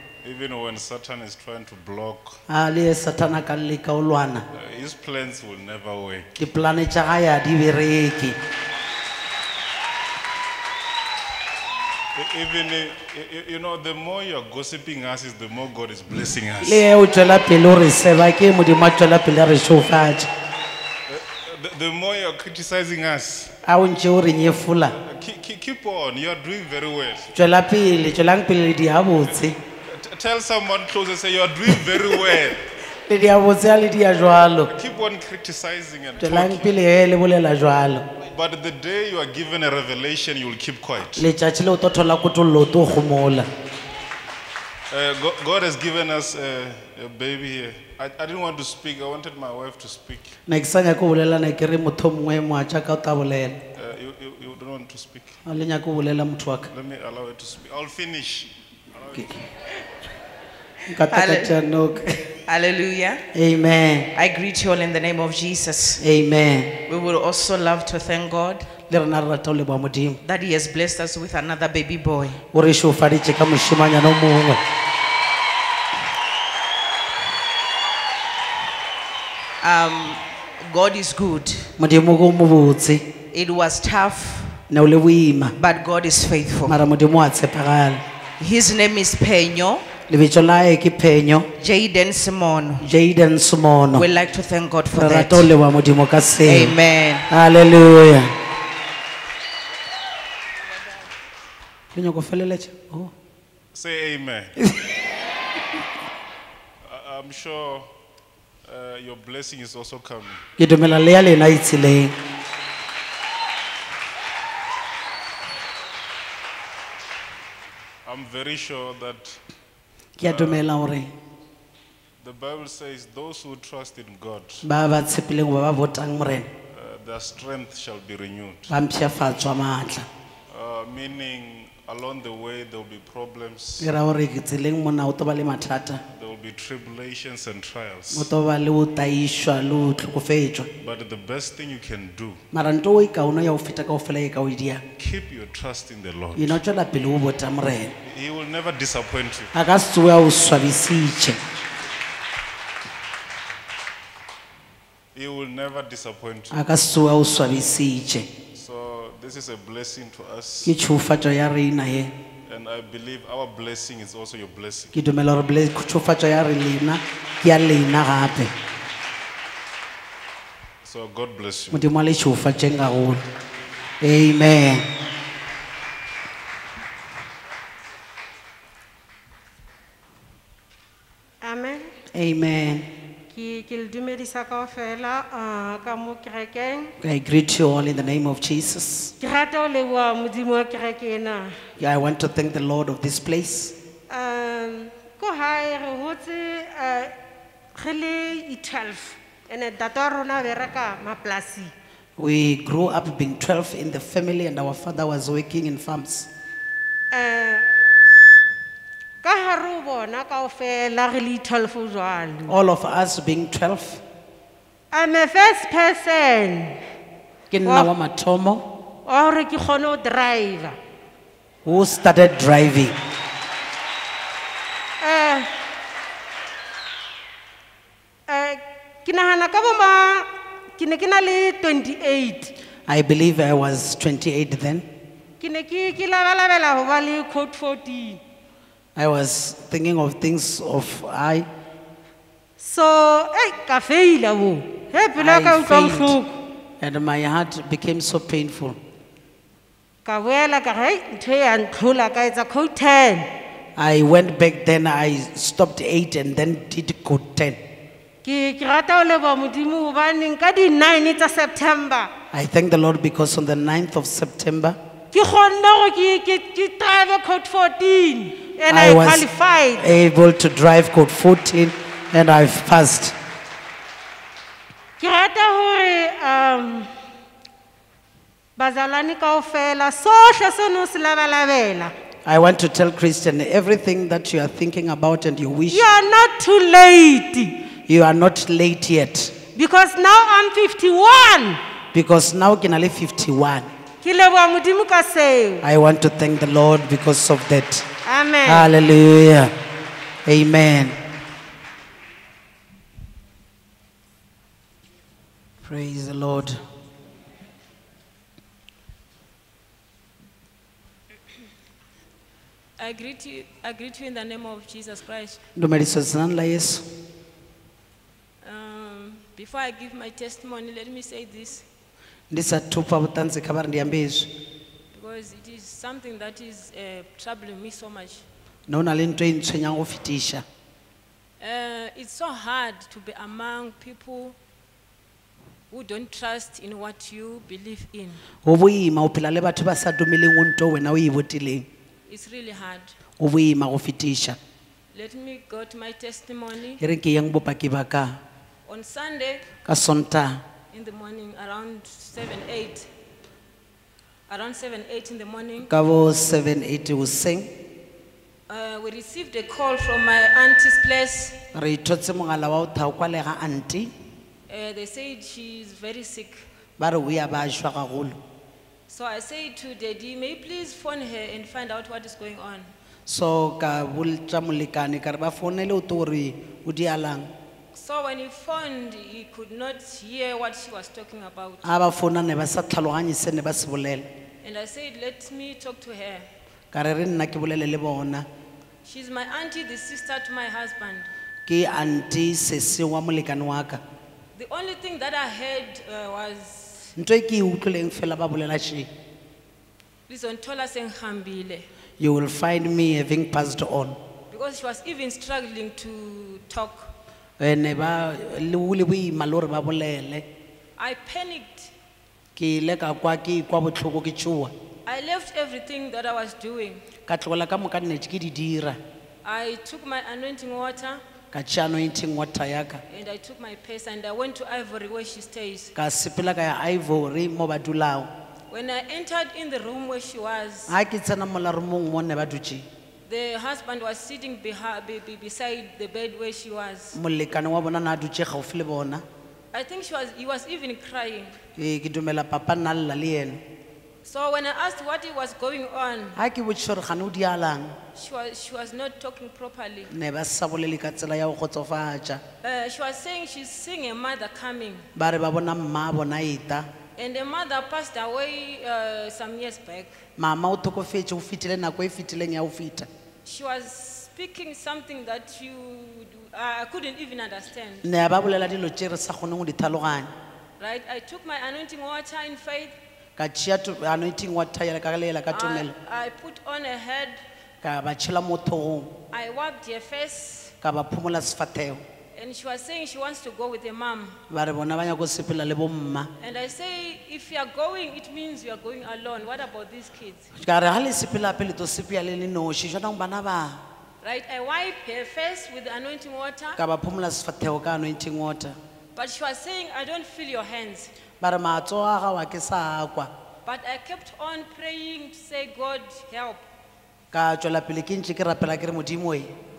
even when Satan is trying to block, A le satana ka leka o lwana. uh, his plans will never work. Diplane tša gae a di bereke. E- Even, uh, y- y- you know, the more you are gossiping us, is the more God is blessing us. Le o tswela pele o re seba ke modimo a tšwela pele a re šofatša. The, the more you're criticizing us, a o o re nyefola keep, keep, keep on. You're doing very well. tswela pele tswelang pele le di gabotse T- tell someone close and say, You're doing very well. le di gabotse a le dia jalo keep on criticizing and tswelang talking. pele ge le bolela jalo But the day you are given a revelation, you will keep quiet. letšatši le o tlo thola kotololo o tlo gomola Uh, God, God has given us a, a baby here. I, I didn't want to speak. I wanted my wife to speak. na ke sa o bolelana ke re motho o mongwe o bolela Uh, you, you, you don't want to speak. a le nyako o bolela motho wa ka Let me allow her to speak. I'll finish. nka takatšanoka Hallelujah. amen I greet you all in the name of Jesus. amen We would also love to thank God le rena re rata o leboa modimo that He has blessed us with another baby boy. o re šofaditše ka mošimanyana o mongwe Um, God is good. It was tough, but God is faithful. mara modimo a tshepagala His name is Penyo. lebitso ke phenyo Jaden simono jaden simono we like to thank God for that. modimo ka seo Amen. hallelujah le nyako feleletša oh. Say amen. I- I'm sure uh, your blessing is also coming. ke dumela le ya lena e I'm very sure that ke a dumela gore the Bible says those who trust in God, ba ba tshepileng goba ba botang morena uh, their strength shall be renewed. ba mpšhafatswa maatla Uh, meaning, along the way, there will be problems, ke ra gore ke tseleng mona o to ba le mathata there will be tribulations and o trials. to ba le o taišwa le o tlhokofetšwa But the best thing you can do, mara nto o ikaona ya go feta ka go fela e ka o diang keep your trust in the Lord. yena o tswela pele o bota morena He will never disappoint you. a ka se tsoe a o swabisitše He will never disappoint you. a ka se tsoe a o swabisitše So, this is a blessing to us. ke tshofatso ya rena ye And I believe our blessing is also your blessing. ke dumela gore ble- tshofatso ya re lena ke ya lena gape So, God bless you. modimo a le tšhofatšeng gagolo amen Amen. Uh, i greet you all in the name of jesus Ke rata ho leboha modimo wa kereke ena. Yeah, i want to thank the lord of this place Um ko hae re hotse uh, re le i12 ene tata wa rona o bereka mapolasing. we grew up being 12 in the family and our father was working in farms uh, ka hare ho bona kaofela re le i12 jwalo. all of us being 12 I'm a first person. Ke nna Wow. wa mathomo. wa hore ke kgone ho driver. who started driving? Eh, eh, ke nahana ka boma ke ne ke na le 28 i believe i was 28 then. Ke ne ke ke labalabela ho ba le code 14 i was thinking of things of i. So ei ka feila bo he pelo ya ka I failed, and my heart became so painful. Ka boela ka re "Hei, ntho ya ntlhola ka etsa code 10 I went back then, I stopped eight and then did code 10. ke ke rata ho leboha modimo hobaneng ka di-9 tsa september. I thank the Lord because on the 9th of September, ke kgonne gore ke- ke ke drive code 14 and i, I was qualified. able to drive code 14 and I've passed. Ke rata um bazalwane kaofela se no se labalabela I want to tell Christian everything that you are thinking about and you wish you are not too late you are not late yet because now i'm 51 because now Kinale 51. ke leboha modimo ka seo I want to thank the Lord because of that. amen Hallelujah. Amen. Praise the Lord. I greet you, I greet you in the name of Jesus Christ. Dumediso tsenang la Yesu. Um, before I give my testimony, let me say this ndisatupa vhuṱanzi kha vha ri ndi ambe hezwi because it is something that is uh, troubling me so much. ne o na le ntho e ntshwenyang go fetiša Uh, it's so hard to be among people who don't trust in what you believe in. go boima o phela le batho ba sa dumeleng o nto wena o e botileng It's really hard. go boima go fetiša Let me go to my testimony. e re ke yang bopaki ba ka On Sunday ka sontaga in the morning, around 7, 8, around 7, 8 in the morning, ka bo 7 8 goseng uh, we received a call from my auntie's place. re ithotse mogala wa o thao kwa le ga Uh, they said she's very sick. ba re o ya ba šwa gagolo So I said to Daddy, may you please phone her and find out what is going on. so ka boltša molekane ka re ba founele o to gore o dialang So when he phoned, he could not hear what she was talking about. a ba founa ne ba sa tlhaloganye se ne ba se bolela And I said, let me talk to her. ka re re nna ke bolele le bona She's my auntie, the sister to my husband. ke ante sese wa molekane wa ka The only thing that I heard uh, was, ntho e ke e utlwileng fela ba bolela she Lizontola Senghambile, you will find me having passed on. Because she was even struggling to talk. ene ba le o le boima le gore ba bolele. I panicked. ke ile ka kwa ke kwa botlhoko ke tšoa I left everything that I was doing. ka tlogela ka moka nnete ke di dira. I took my anointing water ka anointing water ya ka and I took my purse and I went to Ivory where she stays. ka sepela ka ya ivory mo ba dulago When I entered in the room where she was, ga ke tsena molaromong mo ba dutse the husband was sitting behi- be- be- beside the bed where she was. molekane wa bona na a dutse gaufi le bona I think she was, he was even crying. ee ke dumela papa nna lla le ene So when I asked what was going on, ke o dialang she was, she was not talking properly. ne ba sa bolele ka tsela ya go kgotsofatša Uh, she was saying she's seeing a mother coming. ba re ba bona mma a bona eta And the mother passed away uh, some years back. mama o thokofetse o fetile nako e fetileng ya go feta She was speaking something that you, I couldn't even understand. ne ba bolela dilo tše re sa kgoneng go di tlhaloganya Right? I took my anointing water in faith. Ka tšea anointing wa ka leela ka I, tomelo I put on a head. ka ba tšhela mo thogong I wiped her face. ka ba phomola sefathego And she was saying she wants to go with her mom. ba re bona ba nyako sepela le bomma And I say, if you are going, it means you are going alone. What about these kids? ka re ga le sepelape le to sepea le le noši bana ba Right? I wiped her face with the anointing water. ka ba phomola sefathego ka anointing water But she was saying, I don't feel your hands. Ba re matso a gago a ke sa kwa But I kept on praying to say, God, help. ka tswela pele ke ntse ke rapela ke re modimo e